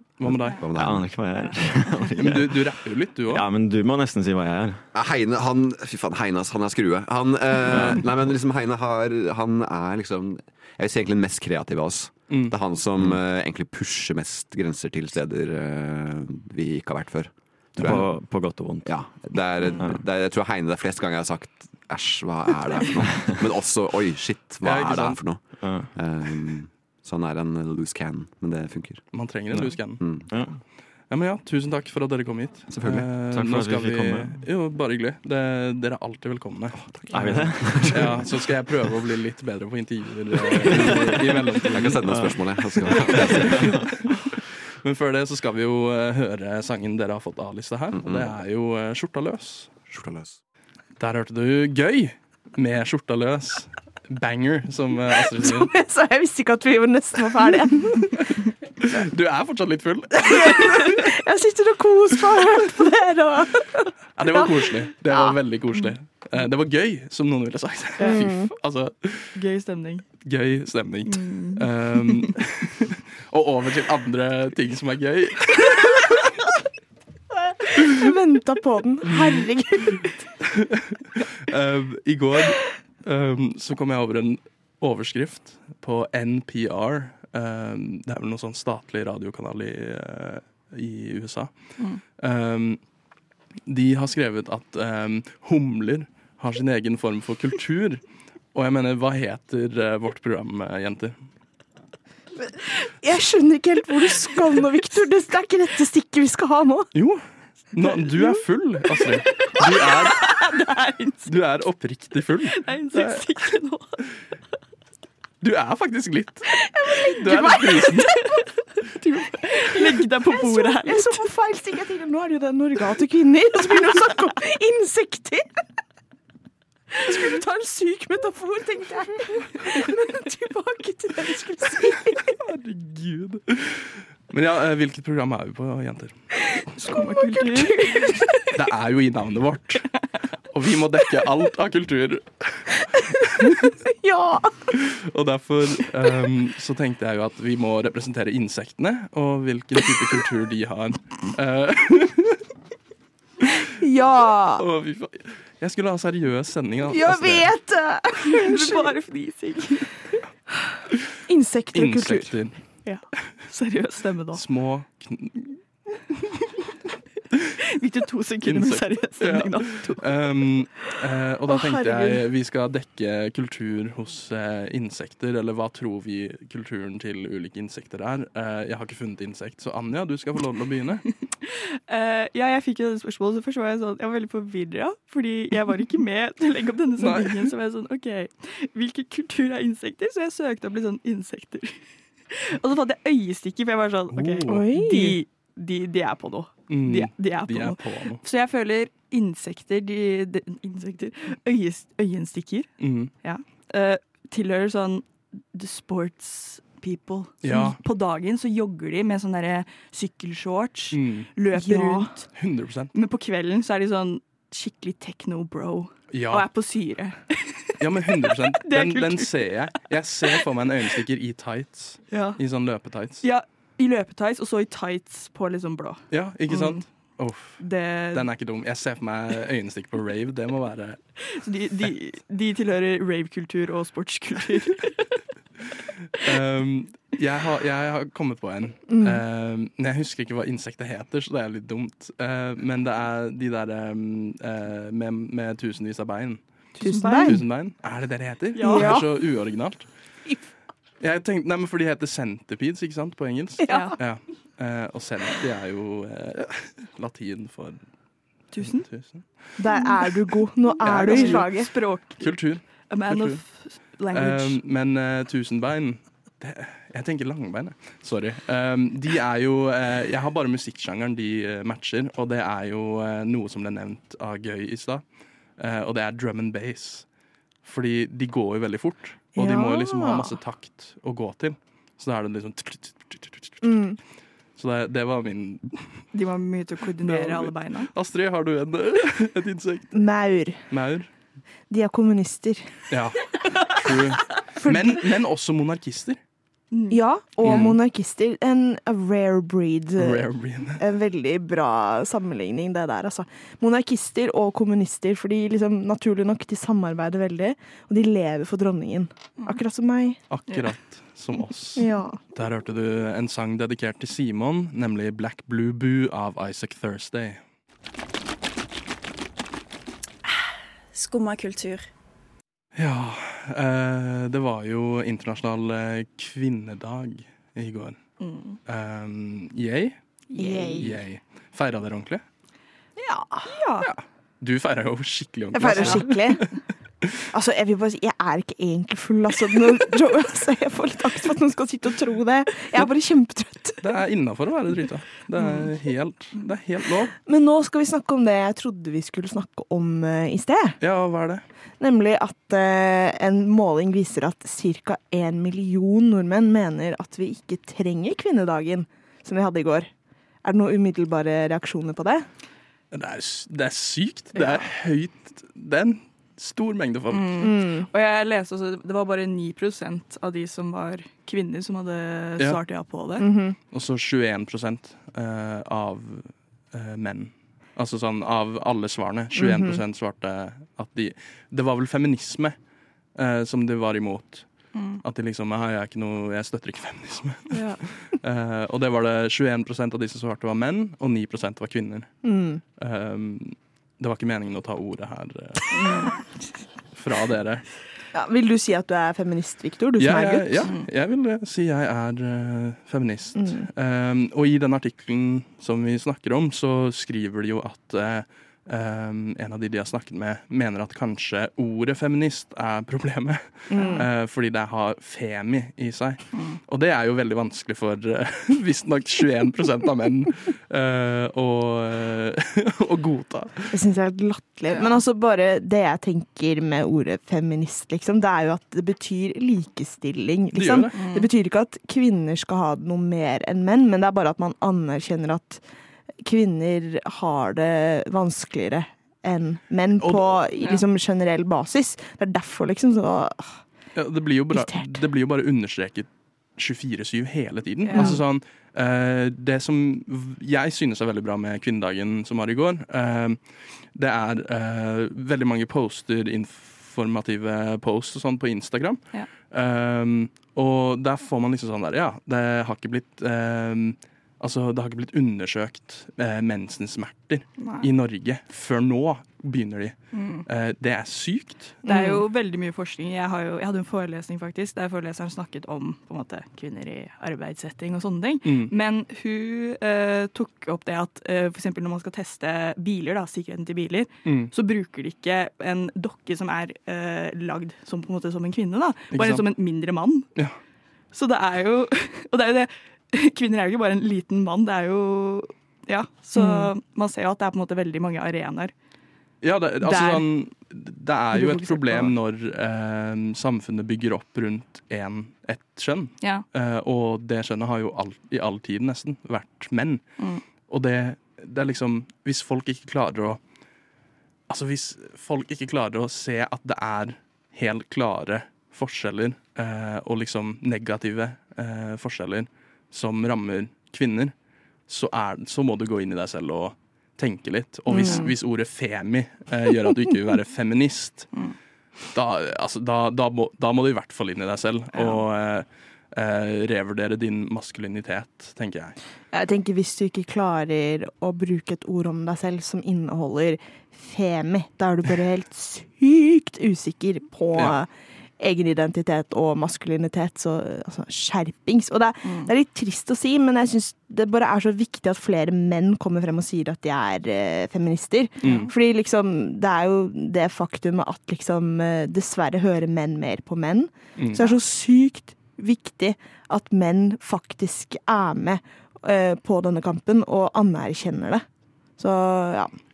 Hva med deg? Hva med Jeg aner ikke hva jeg er. Men du, du rapper jo litt, du òg. Ja, men du må nesten si hva jeg er. Heine, han Fy faen, Heine, ass, han er skrue. Han, eh, nei, men liksom, Heine har Han er liksom Jeg vil si egentlig den mest kreative av oss. Mm. Det er han som eh, egentlig pusher mest grenser til steder uh, vi ikke har vært før. Tror jeg. På, på godt og vondt. Ja, det er, det er, jeg tror Heine det er flest ganger jeg har sagt æsj, hva er det her for noe? Men også oi, shit, hva Ja, er det her for noe? Ja. Um, så han er en loose can, men det funker. Man trenger en loose can. Mm. Ja. Ja, men ja, tusen takk for at dere kom hit. Selvfølgelig. Eh, Takk for at vi fikk komme. Jo, bare hyggelig. Det, dere er alltid velkomne. Er vi det? Ja, så skal jeg prøve å bli litt bedre på intervjuer eh, i, i mellomtiden. Jeg kan sende noen spørsmål, jeg. jeg. skal- Men før det så skal vi jo eh, høre sangen dere har fått A-lista her. Og det er jo eh, Skjorta løs. Skjorta løs. Der hørte du Gøy med Skjorta løs. Banger, som Astrid sier. Så jeg visste ikke at vi var nesten var ferdige. Du er fortsatt litt full. Jeg sitter og koser meg og hører på dere. Ja, det var koselig. Det var veldig koselig. Eh, Det var gøy, som noen ville sagt. Fy Mm. altså, Gøy stemning. gøy stemning. Mm. Um, og over til andre ting som er gøy. Jeg venta på den. Herregud. Um, I går um, så kom jeg over en overskrift på NPR. Um, det er vel noen sånn statlig radiokanal i, uh, i USA. Mm. Um, de har skrevet at um, humler har sin egen form for kultur. Og jeg mener, hva heter uh, vårt program, uh, jenter? Jeg skjønner ikke helt hvor du skal nå, Victor. Det er ikke dette stikket vi skal ha nå. Jo, nå, du er full, Astrid. Du er, du er oppriktig full. Det er ikke nå. Du er faktisk litt. Du er litt brisen. Legg deg på bordet her Jeg så på feil stikk. Jeg tenkte, Nå er det jo den Norge til kvinner, og så begynner du å snakke om insekter. Jeg skulle ta en syk metafor, tenkte jeg. Men tilbake til det jeg skulle si. Herregud. Men ja, eh, hvilket program er vi på, jenter? Skummakultur. Det er jo i navnet vårt. Og vi må dekke alt av kultur. Ja. Og derfor um, så tenkte jeg jo at vi må representere insektene, og hvilken type kultur de har. Eh, Ja. Og vi, jeg skulle ha seriøs sending. Altså. Jeg vet det. Bare fnising. Insekter og kultur. Insekter. Seriøs stemme, da. Små kn Fikk du to sekunder med seriøs stemning, da? To. Um, uh, og da Å, tenkte jeg vi skal dekke kultur hos uh, insekter, eller hva tror vi kulturen til ulike insekter er. Uh, jeg har ikke funnet insekt, så Anja, du skal få lov til å begynne. Ja, jeg fikk jo det spørsmålet, så først var jeg sånn Jeg var veldig forvirra, fordi jeg var ikke med til å legge opp denne sendingen. Så var jeg sånn OK, hvilken kultur er insekter? Så jeg søkte opp litt sånn insekter. Og så fant jeg øyestikker, for jeg var sånn OK, Oh. De, de, de er på noe. Mm, De, de er på de er noe. på noe. Så jeg føler insekter, de, de Insekter Øyenstikker Mm. eh, tilhører sånn the sports people. Som Ja. På dagen så jogger de med sånne sykkelshorts, Mm. løper Ja. rundt. 100 Men på kvelden så er de sånn skikkelig techno-bro og er på syre. ja, men 100 Det er den, den ser jeg. Jeg ser for meg en øyenstikker i tights. Ja. I sånn løpetights. ja, I løpetights, og så i tights på liksom blå. Ja, ikke sant? Uff, Det, den er ikke dum. Jeg ser for meg øyenstikk på rave. Det må være så de, de, de tilhører rave-kultur og sportskultur. um, jeg, har, jeg har kommet på en. Mm. Um, jeg husker ikke hva insektet heter, så det er litt dumt. Uh, men det er de der um, uh, med, med tusenvis av bein. Tusenbein. Tusenbein. Er det det det heter? Ja. Det er så uoriginalt. Jeg tenkte, nei, men For de heter centipedes, ikke sant, på engelsk? Ja. Ja. Eh, og centi er jo eh, latin for Tusen. tusen. Der er du god. Nå er er du i slaget. Språk. Kultur. A man Kultur. of language. Eh, men eh, tusenbein det, Jeg tenker langbein, jeg. Sorry. Um, de er jo eh, Jeg har bare musikksjangeren de eh, matcher, og det er jo eh, noe som ble nevnt av Gøy i stad. Eh, og det er drum and bass. Fordi de går jo veldig fort, og de må jo liksom ha masse takt å gå til. Så da er det liksom Mm. Så det, det var min De var mye til å koordinere alle beina. Astrid, har du en, et insekt? Maur. Maur? De er kommunister. Ja. True. Men, men også monarkister. Ja, og Mm. monarkister. En rare breed. Rare breed. En veldig bra sammenligning, det der, altså. Monarkister og kommunister, for de liksom, naturlig nok, de samarbeider veldig. Og de lever for dronningen. Akkurat som meg. Akkurat som oss. Ja. Der hørte du en sang dedikert til Simon, nemlig Black Blue Boo av Isaac Thursday. Skumma kultur. Ja, eh, det var jo internasjonal eh, kvinnedag i går. Mm. Um, yay? Yay. Yay. Feira dere ordentlig? Ja. Du feira jo skikkelig Jeg ordentlig. feirer feira skikkelig. Altså, jeg vil bare si, jeg er ikke egentlig full, altså. Altså jeg får litt angst for at noen skal sitte og tro det. Jeg er bare kjempetrøtt. Det er innafor å være drita. Det er helt, det er helt lov. Men nå skal vi snakke om det jeg trodde vi skulle snakke om eh, i sted. Ja, hva er det? Nemlig at eh, en måling viser at ca. en million nordmenn mener at vi ikke trenger kvinnedagen, som vi hadde i går. Er det noen umiddelbare reaksjoner på det? Det er, det er sykt. Det er høyt. Det er en stor mengde folk. Mm. Og jeg leste også, det var bare 9% av de som var kvinner, som hadde svart ja på det. Mhm. Og så 21 uh, av uh, menn. Altså sånn av alle svarene. 21% svarte at de Det var vel feminisme uh, som de var imot. Mm. At de liksom jeg, er ikke noe, jeg støtter ikke feminisme. Ja. uh, og det var det 21% av de som svarte var menn, og 9% var kvinner. Mm. Eh, det var ikke meningen å ta ordet her eh, fra dere. Ja, vil du si at du er feminist, Viktor? Du som Ja, er gutt? ja, jeg vil eh, si jeg er uh, feminist. Mm. Um, og i den artikkelen som vi snakker om, så skriver de jo at eh, um, en av de de har snakket med, mener at kanskje ordet feminist er problemet. Mm. Uh, fordi det har femi i seg. Og det er jo veldig vanskelig for uh, visstnok 21% av menn uh, å, å godta. Jeg syns jeg er latterlig. Men altså bare det jeg tenker med ordet feminist, liksom, det er jo at det betyr likestilling. Liksom. Det, det. Det betyr ikke at kvinner skal ha noe mer enn menn, men det er bare at man anerkjenner at kvinner har det vanskeligere enn menn på ja. liksom generell basis. Det er derfor liksom så Ja, det, blir jo Irritert. det blir jo bare understreket 24-7 hele tiden. Ja. Altså sånn, uh, det som jeg synes er veldig bra med kvinnedagen som var i går, uh, det er uh, veldig mange poster, informative posts og sånn på Instagram. Ja. Og der får man liksom sånn der, ja, det har ikke blitt Altså, det har ikke blitt undersøkt eh, mensensmerter Nei. i Norge før nå begynner de. Mm. Eh, det er sykt. Det er jo veldig mye forskning. Jeg, har jo, jeg hadde en forelesning faktisk, der foreleseren snakket om på en måte, kvinner i arbeidssetting og sånne ting. Mm. Men hun eh, tok opp det at eh, eksempel når man skal teste biler, da, sikkerheten til biler, Mm. så bruker de ikke en dokke som er eh, lagd som, på en måte, som en kvinne. da. Bare som en mindre mann. Ja. Så det er jo Og det er jo det Kvinner er jo ikke bare en liten mann, det er jo Ja. Så Mm. man ser jo at det er på en måte veldig mange arenaer. Ja, det, altså, Der. sånn, det er jo et problem når eh, samfunnet bygger opp rundt en, ett kjønn. Ja. Eh, og det skjønnet har jo all, i all tid nesten vært menn. Mm. Og det, det er liksom Hvis folk ikke klarer å Altså hvis folk ikke klarer å se at det er helt klare forskjeller, eh, og liksom negative eh, forskjeller som rammer kvinner, så, er, så må du gå inn i deg selv og tenke litt. Og hvis, Mm. hvis ordet femi eh, gjør at du ikke vil være feminist, Mm. da, altså, da, da, må, da må du i hvert fall inn i deg selv Ja. og eh, eh, revurdere din maskulinitet, tenker jeg. Jeg tenker Hvis du ikke klarer å bruke et ord om deg selv som inneholder femi, da er du bare helt sykt usikker på Ja. Egen identitet og maskulinitet. Så altså, skjerpings. Og det er, det er litt trist å si, men jeg syns det bare er så viktig at flere menn kommer frem og sier at de er eh, feminister. Mm. Fordi liksom, det er jo det faktumet at liksom eh, dessverre hører menn mer på menn. Mm. Så det er så sykt viktig at menn faktisk er med eh, på denne kampen og anerkjenner det. Så ja,